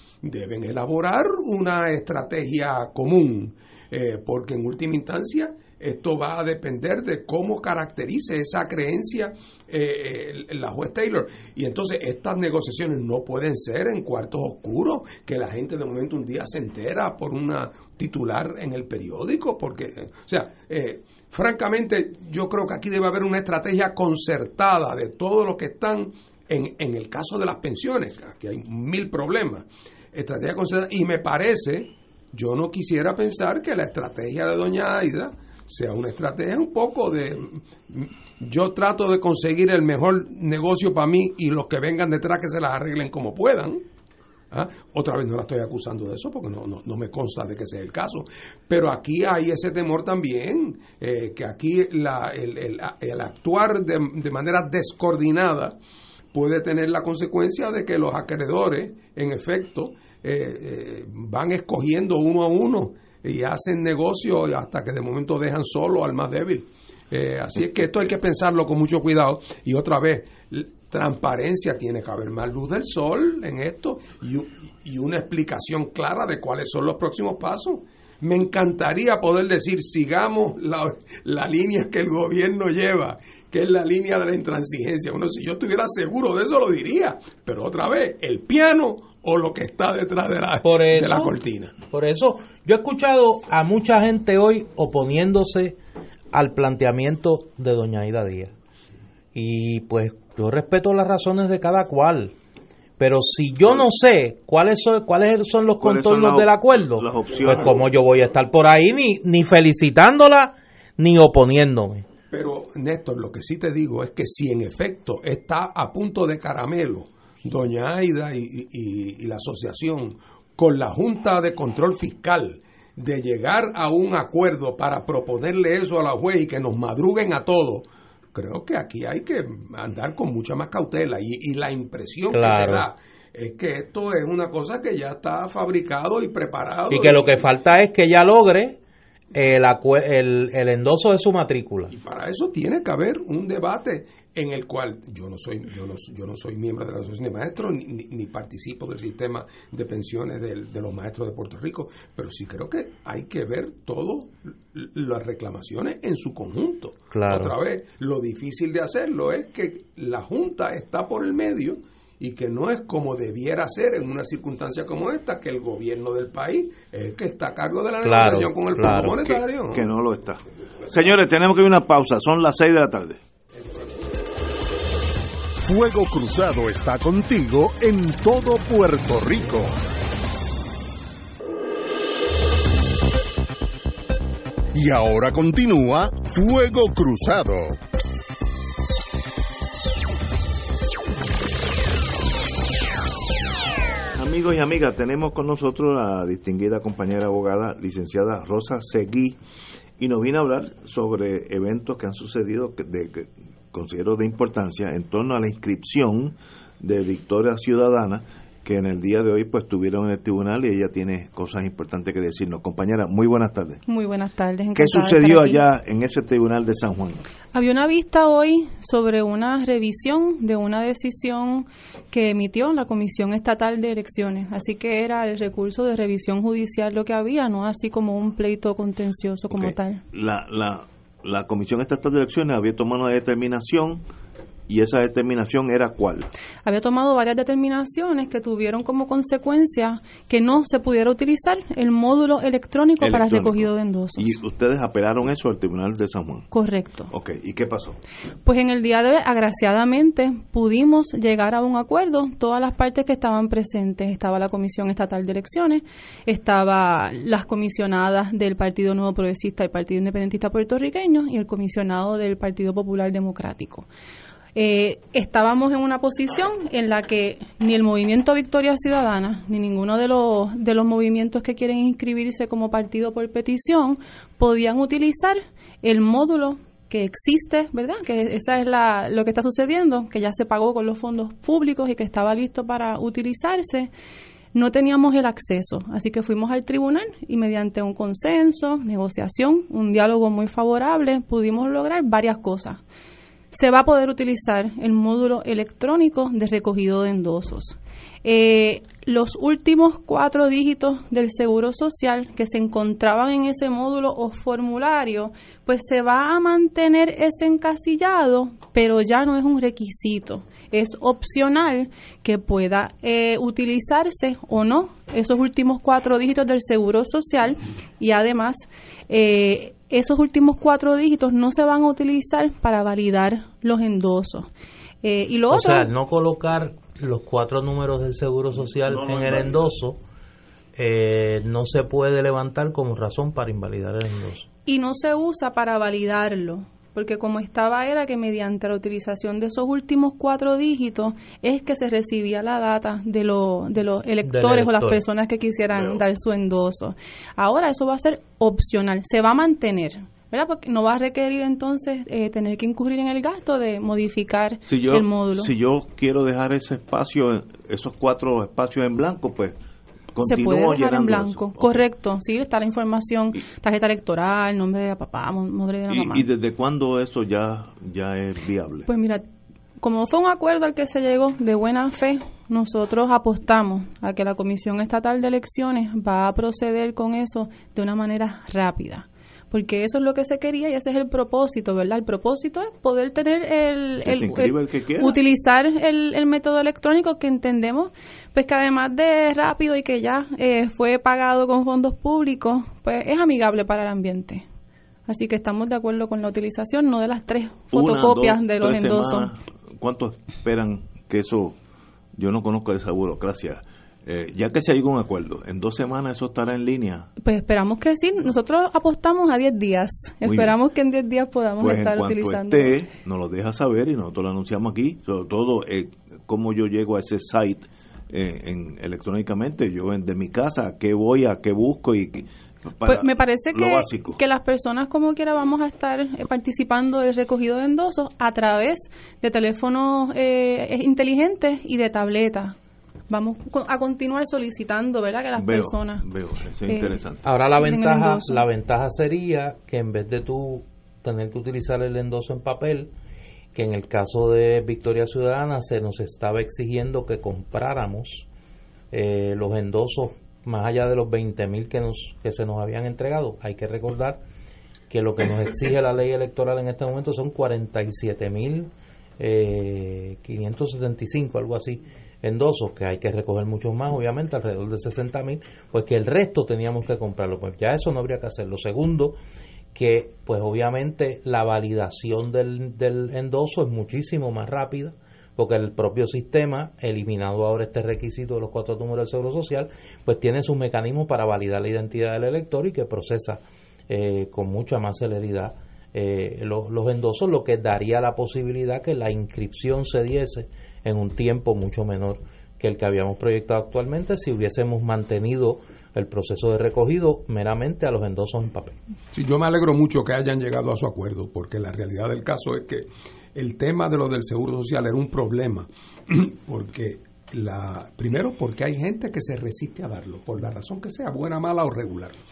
deben elaborar una estrategia común, eh, porque en última instancia esto va a depender de cómo caracterice esa creencia eh, eh, la juez Taylor. Y entonces estas negociaciones no pueden ser en cuartos oscuros, que la gente de momento un día se entera por una titular en el periódico, porque, o sea, francamente yo creo que aquí debe haber una estrategia concertada de todos los que están en, el caso de las pensiones, aquí hay mil problemas, estrategia concertada, y me parece, yo no quisiera pensar que la estrategia de doña Aida sea una estrategia un poco de yo trato de conseguir el mejor negocio para mí y los que vengan detrás que se las arreglen como puedan. ¿Ah? Otra vez no la estoy acusando de eso porque no, no, no me consta de que sea el caso. Pero aquí hay ese temor también, eh, que aquí la, el, actuar de manera descoordinada puede tener la consecuencia de que los acreedores, en efecto, eh, eh, van escogiendo uno a uno y hacen negocio hasta que de momento dejan solo al más débil. Eh, así es que esto hay que pensarlo con mucho cuidado. Y otra vez, transparencia, tiene que haber más luz del sol en esto y, y una explicación clara de cuáles son los próximos pasos. Me encantaría poder decir, sigamos la línea que el gobierno lleva, que es la línea de la intransigencia. Bueno, si yo estuviera seguro de eso, lo diría. Pero otra vez, el piano o lo que está detrás de la, Por de la cortina. Por eso, yo he escuchado a mucha gente hoy oponiéndose al planteamiento de doña Aida Díaz. Y pues yo respeto las razones de cada cual. Pero si yo no sé cuáles son, cuáles son los ¿Cuáles son contornos del acuerdo, las opciones? pues como yo voy a estar por ahí ni, ni felicitándola ni oponiéndome. Pero, Néstor, lo que sí te digo es que si en efecto está a punto de caramelo doña Aida y, y- y la asociación con la Junta de Control Fiscal de llegar a un acuerdo para proponerle eso a la juez y que nos madruguen a todos, creo que aquí hay que andar con mucha más cautela y, y la impresión que te da es que esto es una cosa que ya está fabricado y preparado. Y que lo que falta es que ella logre el, el, el endoso de su matrícula. Y para eso tiene que haber un debate en el cual yo no soy yo no, yo no soy miembro de la asociación de maestros ni, ni- ni participo del sistema de pensiones del- de, los maestros de Puerto Rico, pero sí creo que hay que ver todas las reclamaciones en su conjunto. Claro. Otra vez, lo difícil de hacerlo es que la Junta está por el medio y que no es como debiera ser en una circunstancia como esta, que el gobierno del país es el que está a cargo de la Claro, negociación con el claro. Fondo Monetario. que no lo está. Señores, tenemos que ir a una pausa. Son las 6 de la tarde. Fuego Cruzado está contigo en todo Puerto Rico. Y ahora continúa Fuego Cruzado. Amigos y amigas, tenemos con nosotros a la distinguida compañera abogada, licenciada Rosa Seguí, y nos viene a hablar sobre eventos que han sucedido que, de, que considero de importancia en torno a la inscripción de Victoria Ciudadana que en el día de hoy pues estuvieron en el tribunal y ella tiene cosas importantes que decirnos. Compañera, muy buenas tardes. Muy buenas tardes. ¿Qué sucedió allá en ese tribunal de San Juan? Había una vista hoy sobre una revisión de una decisión que emitió la Comisión Estatal de Elecciones. Así que era el recurso de revisión judicial lo que había, no así como un pleito contencioso como tal. La, la, la Comisión Estatal de Elecciones había tomado una determinación ¿Y esa determinación era cuál? Había tomado varias determinaciones que tuvieron como consecuencia que no se pudiera utilizar el módulo electrónico, para el recogido de endosos. ¿Y ustedes apelaron eso al Tribunal de San Juan? Correcto. Ok, ¿y qué pasó? Pues en el día de hoy, agraciadamente, pudimos llegar a un acuerdo, todas las partes que estaban presentes. Estaba la Comisión Estatal de Elecciones, estaba las comisionadas del Partido Nuevo Progresista y Partido Independentista Puertorriqueño y el comisionado del Partido Popular Democrático. Eh, estábamos en una posición en la que ni el movimiento Victoria Ciudadana ni ninguno de los de los movimientos que quieren inscribirse como partido por petición podían utilizar el módulo que existe, ¿verdad? Que esa es la, lo que está sucediendo, que ya se pagó con los fondos públicos y que estaba listo para utilizarse. No teníamos el acceso, así que fuimos al tribunal y mediante un consenso, negociación, un diálogo muy favorable, pudimos lograr varias cosas se va a poder utilizar el módulo electrónico de recogido de endosos. Eh, los últimos cuatro dígitos del Seguro Social que se encontraban en ese módulo o formulario, pues se va a mantener ese encasillado, pero ya no es un requisito. Es opcional que pueda eh, utilizarse o no esos últimos cuatro dígitos del Seguro Social y además eh, esos últimos cuatro dígitos no se van a utilizar para validar los endosos. Eh, y lo o sea, no colocar los cuatro números del Seguro Social en el endoso eh, no se puede levantar como razón para invalidar el endoso. Y no se usa para validarlo porque como estaba era que mediante la utilización de esos últimos cuatro dígitos es que se recibía la data de, lo, de los electores o las personas que quisieran dar su endoso. Ahora eso va a ser opcional, se va a mantener. ¿verdad? Porque no va a requerir entonces eh, tener que incurrir en el gasto de modificar el módulo. Si yo quiero dejar ese espacio, esos cuatro espacios en blanco, pues se puede dejar en blanco. Correcto, sí, está la información, tarjeta electoral, nombre de papá, nombre de la mamá. ¿Y desde cuándo eso ya, ya es viable? Pues mira, como fue un acuerdo al que se llegó de buena fe, nosotros apostamos a que la Comisión Estatal de Elecciones va a proceder con eso de una manera rápida porque eso es lo que se quería y ese es el propósito, ¿verdad? El propósito es poder tener el, utilizar el, método electrónico que entendemos, pues que además de rápido y que ya eh, fue pagado con fondos públicos, pues es amigable para el ambiente. Así que estamos de acuerdo con la utilización, no de las tres fotocopias de los endosos. ¿Cuánto esperan que eso? Yo no conozco esa burocracia eh, ya que se llegó a un acuerdo, ¿en dos semanas eso estará en línea? Pues esperamos que sí. Nosotros apostamos a 10 días. esperamos que en 10 días podamos pues estar en utilizando. Esté, nos lo deja saber y nosotros lo anunciamos aquí. Sobre todo, eh, cómo yo llego a ese site eh, en, electrónicamente. Yo de mi casa, qué voy, a qué busco y. pues me parece que, que las personas como quiera vamos a estar eh, participando del recogido de endosos a través de teléfonos inteligentes y de tabletas vamos a continuar solicitando, ¿verdad? Que las personas. Veo, eso es eh, interesante. Ahora la ventaja, la ventaja sería que en vez de tú tener que utilizar el endoso en papel, que en el caso de Victoria Ciudadana se nos estaba exigiendo que compráramos eh, los endosos más allá de los 20 mil que, nos, que se nos habían entregado. Hay que recordar que lo que nos exige la ley electoral en este momento son 47 mil eh, 575, algo así, endosos, que hay que recoger muchos más, obviamente, alrededor de 60 mil, pues que el resto teníamos que comprarlo. Pues ya eso no habría que hacerlo. Segundo, que pues obviamente la validación del, del endoso es muchísimo más rápida porque el propio sistema, eliminado ahora este requisito de los cuatro números del Seguro Social, pues tiene su mecanismo para validar la identidad del elector y que procesa eh, con mucha más celeridad eh, los, los endosos, lo que daría la posibilidad que la inscripción se diese en un tiempo mucho menor que el que habíamos proyectado actualmente si hubiésemos mantenido el proceso de recogido meramente a los endosos en papel. Sí, yo me alegro mucho que hayan llegado a su acuerdo, porque la realidad del caso es que el tema de lo del seguro social era un problema, porque la primero porque hay gente que se resiste a darlo, por la razón que sea, buena, mala o regular.